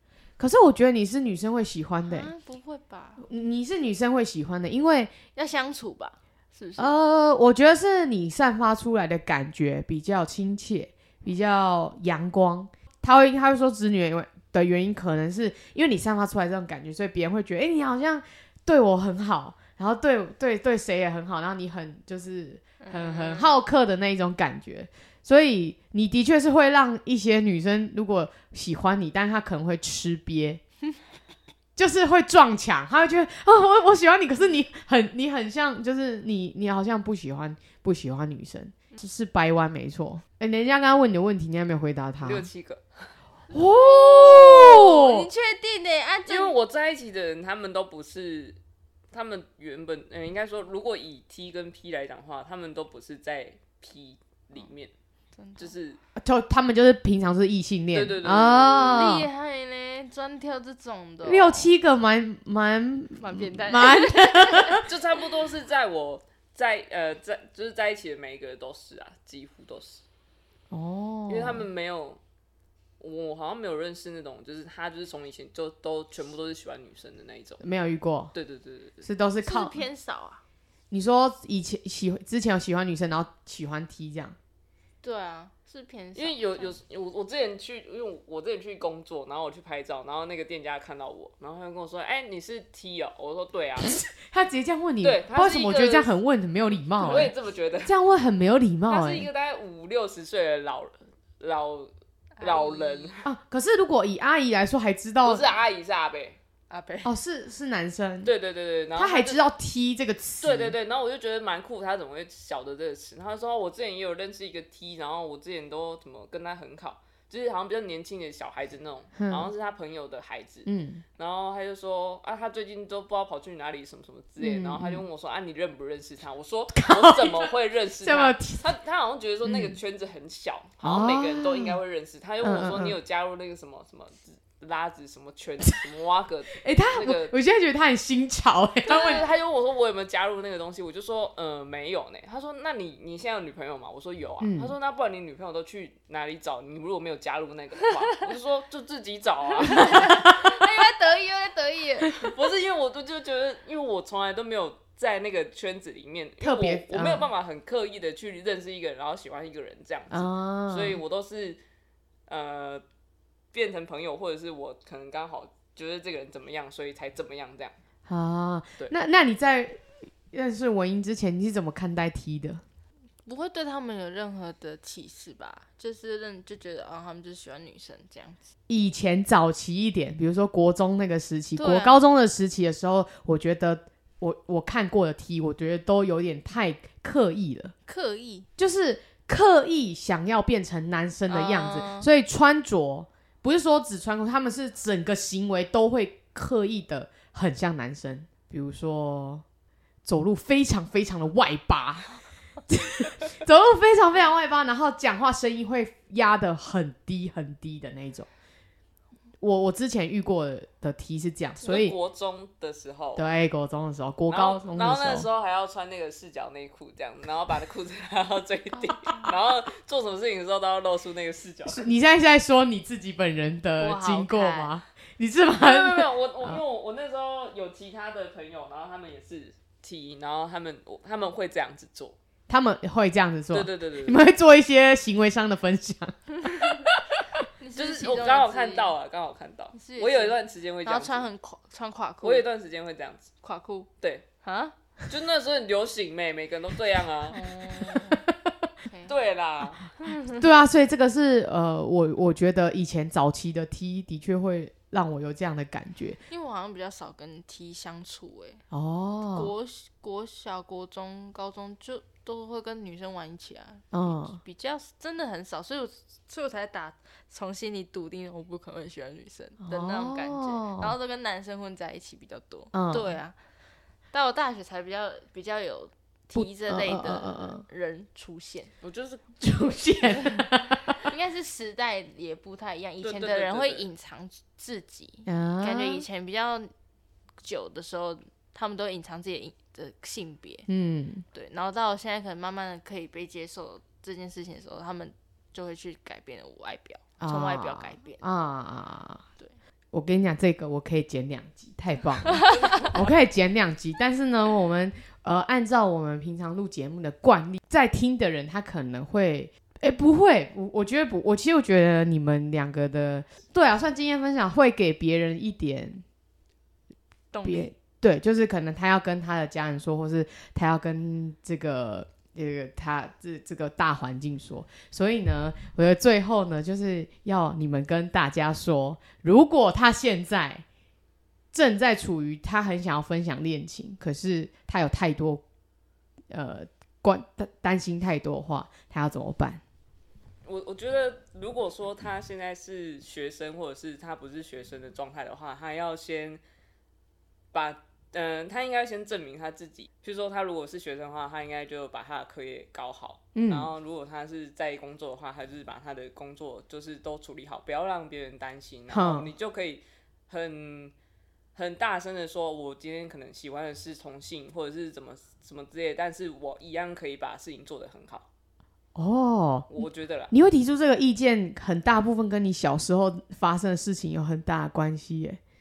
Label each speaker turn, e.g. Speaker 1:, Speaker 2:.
Speaker 1: 可是我觉得你是女生会喜欢的、
Speaker 2: 啊，不会吧？
Speaker 1: 你你是女生会喜欢的，因为
Speaker 2: 要相处吧？是不是？
Speaker 1: 呃，我觉得是你散发出来的感觉比较亲切，比较阳光。他会他会说直女的原因，可能是因为你散发出来这种感觉，所以别人会觉得，哎、你好像对我很好，然后对对对谁也很好，然后你很就是
Speaker 2: 嗯
Speaker 1: 很很好客的那一种感觉。所以你的确是会让一些女生如果喜欢你，但她可能会吃瘪，就是会撞墙，她会觉得哦，我我喜欢你，可是你很你很像，就是你你好像不喜欢不喜欢女生，是掰弯没错。哎、人家刚刚问你的问题，你还没有回答他
Speaker 3: 六七个，
Speaker 2: 哦，
Speaker 1: 哦
Speaker 2: 你。确定呢、啊，这
Speaker 3: 因
Speaker 2: 样
Speaker 3: 为我在一起的人，他们都不是，他们原本，嗯、应该说，如果以 T 跟 P 来讲的话，他们都不是在 P
Speaker 2: 哦
Speaker 3: 里面，
Speaker 2: 真的
Speaker 3: 就是
Speaker 1: 就他们就是平常是异性恋，
Speaker 3: 对对对对
Speaker 1: 啊
Speaker 2: 厉，害呢，专挑这种的哦、
Speaker 1: 六七个蛮蛮
Speaker 2: 蛮变 态，
Speaker 1: 蛮
Speaker 3: 就差不多是在我在呃在就是在一起的每一个都是啊，几乎都是，
Speaker 1: 哦，
Speaker 3: 因为他们没有。我好像没有认识那种，就是他就是从以前就都全部都是喜欢女生的那一种。
Speaker 1: 没有遇过，
Speaker 3: 对对对对对，
Speaker 1: 是都是
Speaker 2: 是不
Speaker 1: 靠
Speaker 2: 是偏少啊？
Speaker 1: 你说以前喜之前有喜欢女生，然后喜欢 T 这样，
Speaker 2: 对啊，是偏少，
Speaker 3: 因为有有我我之前去，因为我我之前去工作，然后我去拍照，然后那个店家看到我，然后他就跟我说：“哎、你是 T 哦、我说：“对啊，
Speaker 1: 他直接这样问你，
Speaker 3: 对
Speaker 1: 不知
Speaker 3: 他
Speaker 1: 道为
Speaker 3: 是
Speaker 1: 什
Speaker 3: 一
Speaker 1: 么我
Speaker 3: 个
Speaker 1: 觉得这样很问很没有礼貌、
Speaker 3: 我也
Speaker 1: 欸，
Speaker 3: 这么觉得。
Speaker 1: 这样问很没有礼”貌
Speaker 3: 他
Speaker 1: 哎、
Speaker 3: 是一个大概五六十岁的老老老人，
Speaker 1: 啊！可是如果以阿姨来说，还知道
Speaker 3: 不是阿姨是阿贝。
Speaker 2: 阿 北，
Speaker 1: 哦，是是男生，
Speaker 3: 对对对对，然后
Speaker 1: 他还
Speaker 3: 就
Speaker 1: 知道 T 这个词，
Speaker 3: 对对对，然后我就觉得蛮酷，他怎么会晓得这个词？然后他说我之前也有认识一个 T，然后我之前都怎么跟他很好，就是好像比较年轻的小孩子那种，
Speaker 1: 嗯
Speaker 3: 好像是他朋友的孩子，
Speaker 1: 嗯，
Speaker 3: 然后他就说啊，他最近都不知道跑去哪里什么什么之类的，
Speaker 1: 嗯
Speaker 3: 然后他就问我说啊，你认不认识他？我说我怎么会认 识
Speaker 1: 这么嗯
Speaker 3: 他？他他好像觉得说那个圈子很小，好像每个人都应该会认识。他又问我说
Speaker 1: 哦嗯嗯嗯
Speaker 3: 你有加入那个什么什么拉子什么圈子什么挖个？
Speaker 1: 哎、他
Speaker 3: 那个
Speaker 1: 我我现在觉得他很新潮哎、
Speaker 3: 他问他就问我说我有没有加入那个东西？我就说呃没有呢。他说那你你现在有女朋友吗？我说有啊。
Speaker 1: 嗯
Speaker 3: 他说那不然你女朋友都去哪里找？你如果没有加入那个的话，我就说就自己找啊。
Speaker 2: 哎呦，得意又在得意，
Speaker 3: 不是因为我就就觉得，因为我从来都没有在那个圈子里面，因为
Speaker 1: 特别嗯
Speaker 3: 我我没有办法很刻意的去认识一个人，然后喜欢一个人这样子，
Speaker 1: 啊，
Speaker 3: 所以我都是呃变成朋友，或者是我可能刚好觉得这个人怎么样，所以才怎么样这样。
Speaker 1: 啊
Speaker 3: 对，
Speaker 1: 那那你在认识文英之前，你是怎么看待 T 的？
Speaker 2: 不会对他们有任何的歧视吧？就是认就觉得哦，他们就喜欢女生这样子。
Speaker 1: 以前早期一点，比如说国中那个时期，
Speaker 2: 对啊
Speaker 1: 国高中的时期的时候，我觉得我我看过的 T，我觉得都有点太刻意了，
Speaker 2: 刻意
Speaker 1: 就是刻意想要变成男生的样子，
Speaker 2: 哦
Speaker 1: 所以穿着不是说只穿裤，他们是整个行为都会刻意的很像男生，比如说走路非常非常的外八。 走路非常非常外八，然后讲话声音会压得很低很低的那一种。我我之前遇过的题是这样，所
Speaker 3: 你说
Speaker 1: 以
Speaker 3: 国中的时候，
Speaker 1: 对国中的时候，国
Speaker 3: 然后
Speaker 1: 高中
Speaker 3: 然后那
Speaker 1: 的
Speaker 3: 时
Speaker 1: 时候，
Speaker 3: 候还要穿那个四角内裤这样，然后把裤子 拉到最低，然后做什么事情的时候都要露出那个四角。
Speaker 1: 是你现在是在说你自己本人
Speaker 2: 不
Speaker 1: 的
Speaker 2: 好看
Speaker 1: 经过吗？你是吗？
Speaker 3: 没有没有没有，我我因为我我那时候有其他的朋友，然后他们也是 T，然后他们我他们会这样子做，
Speaker 1: 他们会这样子做
Speaker 3: 对，对对对
Speaker 1: 你
Speaker 3: 对，
Speaker 1: 们会做一些行为上的分 享。
Speaker 3: 就是我刚好看到，啊，刚好看到
Speaker 2: 你是，
Speaker 3: 我有一段时间会这
Speaker 2: 然
Speaker 3: 样
Speaker 2: 后
Speaker 3: 子，
Speaker 2: 穿很垮穿垮裤，
Speaker 3: 我有一段时间会这样子，
Speaker 2: 垮裤
Speaker 3: 对，
Speaker 2: 啊。
Speaker 3: 就那时候很流行妹，每个人都这样啊，对啦，
Speaker 1: 对啊，所以这个是呃，我我觉得以前早期的 T 的确会让我有这样的感觉
Speaker 2: 因为我好像比较少跟 T 相处、欸，
Speaker 1: 哦，
Speaker 2: 国国小、国中、高中就都会跟女生玩一起啊，
Speaker 1: 嗯，
Speaker 2: 比较真的很少，所以我所以我才打从心里笃定我不可能会喜欢女生的那种感觉，
Speaker 1: 哦
Speaker 2: 然后都跟男生混在一起比较多。
Speaker 1: 嗯
Speaker 2: 对啊，到我大学才比较比较有
Speaker 1: 不
Speaker 2: 提这类
Speaker 1: 嗯嗯嗯嗯
Speaker 2: 的人出现，
Speaker 3: 我就是
Speaker 1: 出现。
Speaker 2: 应该是时代也不太一样，以
Speaker 3: 对
Speaker 2: 前
Speaker 3: 对
Speaker 2: 的
Speaker 3: 对
Speaker 2: 人
Speaker 3: 对
Speaker 2: 会
Speaker 3: 对
Speaker 2: 隐藏自己，
Speaker 1: 啊
Speaker 2: 感觉以前比较久的时候，他们都隐藏自己的的性别，
Speaker 1: 嗯，
Speaker 2: 对，然后到现在可能慢慢的可以被接受这件事情的时候，他们就会去改变我外表，从外表改变。
Speaker 1: 啊。
Speaker 2: 对，
Speaker 1: 我跟你讲，这个我可以剪两集，太棒了，我可以剪两集。但是呢，我们呃，按照我们平常录节目的惯例，在听的人他可能会。哎、不会，我我觉得不，我其实我觉得你们两个的，对啊，算经验分享会给别人一点
Speaker 2: 动力
Speaker 1: 别，对，就是可能他要跟他的家人说，或是他要跟这个这个他这这个大环境说。所以呢，我觉得最后呢，就是要你们跟大家说，如果他现在正在处于他很想要分享恋情，可是他有太多呃关担担心太多的话，他要怎么办？
Speaker 3: 我我觉得，如果说他现在是学生，或者是他不是学生的状态的话，他要先把，嗯、他应该先证明他自己。譬如说，他如果是学生的话，他应该就把他的课业搞好。然
Speaker 1: 嗯
Speaker 3: 后，如果他是在工作的话，他就是把他的工作就是都处理好，不要让别人担心。然后
Speaker 1: 哼
Speaker 3: 你就可以很很大声的说，我今天可能喜欢的是同性，或者是怎么怎么之类的，但是我一样可以把事情做得很好。
Speaker 1: 哦。
Speaker 3: 我觉得啦。
Speaker 1: 你会提出这个意见，很大部分跟你小时候发生的事情有很大的关系耶。